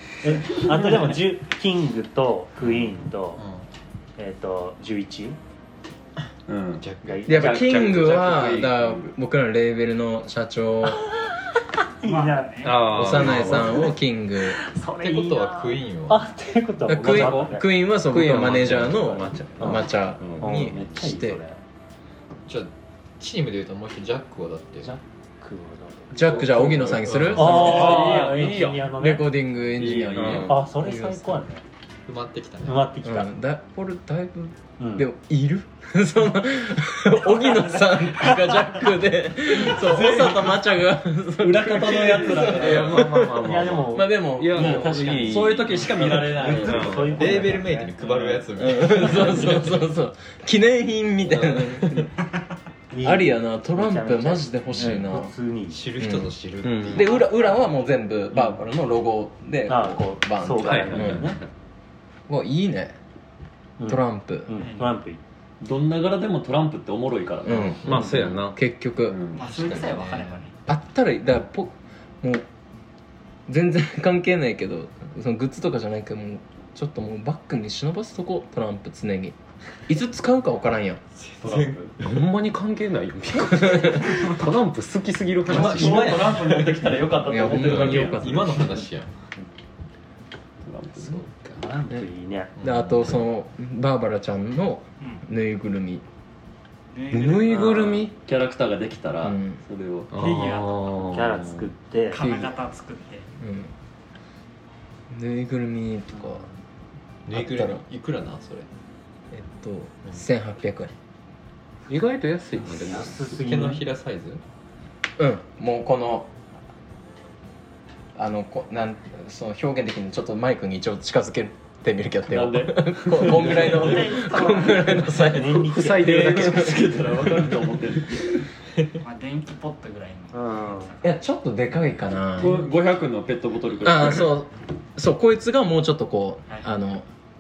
えあとでも10キングとクイーンと,、えー、と11うん逆がいでやっぱキングはジャックジャックだから僕らのレーベルの社長いいまあなねあー幼いさんをキング そってことはクイーンはあっていうことはクイもうーンクイーンはそう僕のマネージャーのマチマチャうンんにめっちゃいいしそれてじゃあチームでいうともう一人ジャックはだってジャックをジャックじゃあ荻野さんにするあああいいよエンジニアのねレコーディングエンジニアにいいねよあそれ最高やね埋まってきたね埋まってきた、うん、だ俺だいぶうんでもいる その荻野さんがジャックで そう長とマチャが裏方のやつらいやまあまあまあまあいやでも まあでもいやももうう確かにそういう時しか見られないうんそういうことだレよねーベルメイトに配るやつみたいなそうそうそうそう記念品みたいいいなありやなトランめちゃプめちゃマジで欲しいな普通にいいし知る人ぞ知るっていう、うんで裏裏はもう全部バーバラのロゴでああこうバンそうかはねいはいはいうわいいねうんトランプうんトランプいいどんな柄でもトランプっておもろいからうねんまあそうやな結局うんまあそれさえ分かればねあったらいいだからぽもう全然関係ないけどそのグッズとかじゃないけどもうちょっともうバッグに忍ばすとこトランプ常にいつ使うか分からんやんトランプほんまに関係 ないよトランプ好きすぎる今話今トランプ持ってきたらよかったいとや思本ってる当だにけやよんトかった今の話やんランプねトランプいいねであとそのバーバラちゃんのぬいぐるみうんねぬいぐるみキャラクターができたらうんそれを キフィギュアキャラ作って金型作ってうんぬいぐるみとかぬいぐるみいくらなそれえっと1800円意外と安いなでも安すぎ手のないひらサイズうんもうこのあのこなんその表現的にちょっとマイクに一応近づけてみるけどなんで ここんぐらいのこんぐらいのサイズ年力塞いでるだけつけたら分かると思ってるまあ電気ポットぐらいのうんいやちょっとでかいかなこれ500のペットボトルくらいああそうそうこいつがもうちょっとこう、はいあの、